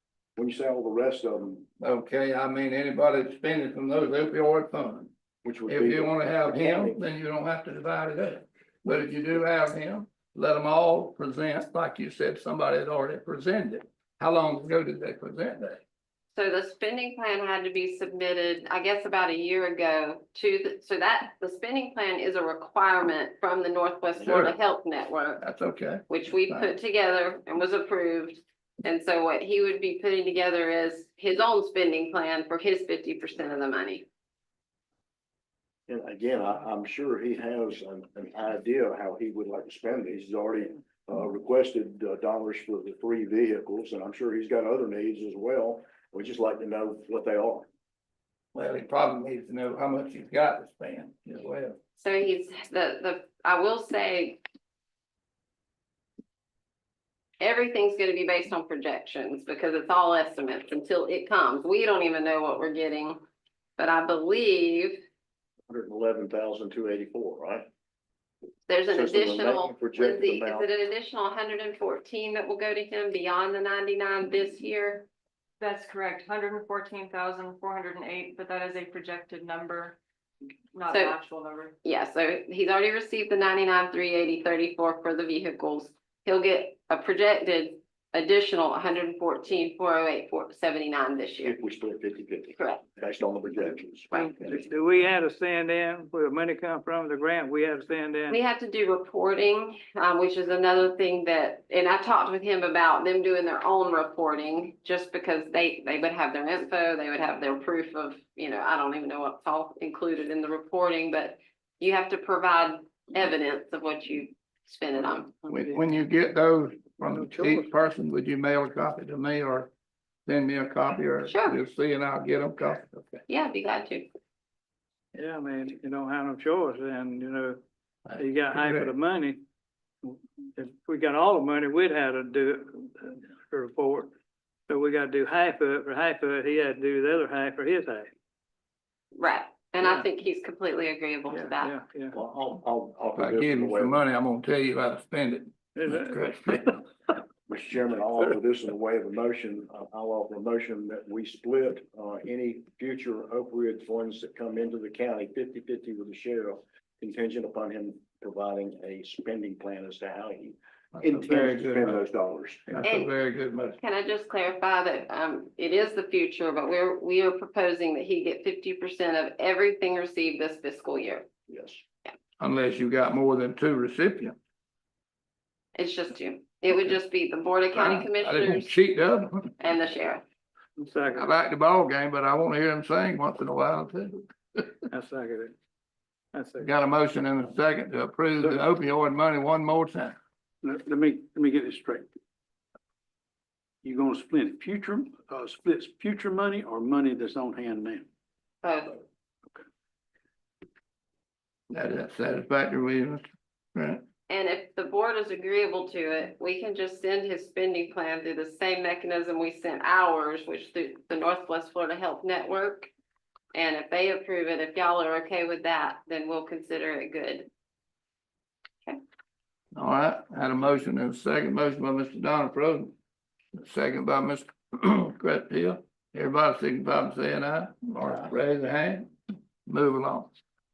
When you say all the rest of them, okay, I mean, anybody that's spending from those opioid funds. which would be. If you wanna have him, then you don't have to divide it up, but if you do have him, let them all present, like you said, somebody had already presented. How long ago did they present that? So the spending plan had to be submitted, I guess, about a year ago to, the- so that, the spending plan is a requirement from the Northwest Florida Sure. Health Network, That's okay, which we Right. put together and was approved. And so what he would be putting together is his own spending plan for his fifty percent of the money. And again, I, I'm sure he has an, an idea of how he would like to spend these. He's already, uh, requested uh, dollars for the three vehicles, and I'm sure he's got other needs as well. We'd just like to know what they are. well, he probably needs to know how much he's got to spend as well. So he's, the, the, I will say. Everything's gonna be based on projections because it's all estimates until it comes. We don't even know what we're getting. But I believe Hundred and eleven thousand, two eighty-four, right? there's an So it's the remaining additional, projected Lindsay, is amount. it an additional hundred and fourteen that will go to him beyond the ninety-nine this year? That's correct, hundred and fourteen thousand, four hundred and eight, but that is a projected number, not an So- actual number. Yeah, so he's already received the ninety-nine, three eighty, thirty-four for the vehicles. He'll get a projected additional hundred and fourteen, four oh eight, four seventy-nine this year. If we split fifty-fifty, Correct. based on the projections. Right. Do we have to send in where the money come from, the grant, we have to send We in? have to do reporting, um, which is another thing that, and I talked with him about them doing their own reporting, just because they, they would have their info, they would have their proof of, you know, I don't even know what's all included in the reporting, but you have to provide evidence of what you spend it on. When, when you get those from each person, would you mail a copy to me or send me a copy or Sure. you'll see and I'll get them copies? Okay. Yeah, I'd be glad to. Yeah, I mean, you don't have no choice and, you know, you got half of the money. If we got all the money, we'd have to do it, uh, the report. So we gotta do half of it, for half of it, he had to do the other half for his half. Right, and I Yeah. think he's completely agreeable to that. Yeah, yeah. Well, I'll, I'll, I'll. If I put this give in the you way- some money, I'm gonna tell you how to spend it. Mr. Chairman, I'll offer this in the way of a motion. Uh, I'll offer a motion that we split, uh, any future opioid funds that come into the county 50-50 with the sheriff contingent upon him providing a spending plan as to how he That's a very intends to good spend motion. those dollars. That's a And- very good motion. Can I just clarify that, um, it is the future, but we're, we are proposing that he get fifty percent of everything received this fiscal year. Yes. unless you got more than two recipients. It's just you. It would just be the Board of County I didn't Commissioners cheat the other one. and the sheriff. I Second, like the ball game, but I want to hear them sing once in a while too. I second it. I second. Got a motion and a second to approve the opioid money one more time. Let, let me, let me get this straight. You are gonna split future, uh, splits future money or money that's on hand now? So That is satisfactory, reasons. Right, And if the board is agreeable to it, we can just send his spending plan through the same mechanism we sent ours, which through the Northwest Florida Health Network. And if they approve it, if y'all are okay with that, then we'll consider it good. all right, had a motion and a second, motion by Mr. Donald Roden. Second by Mr. Crutchfield, everybody signify by saying aye, or raise a hand, move along.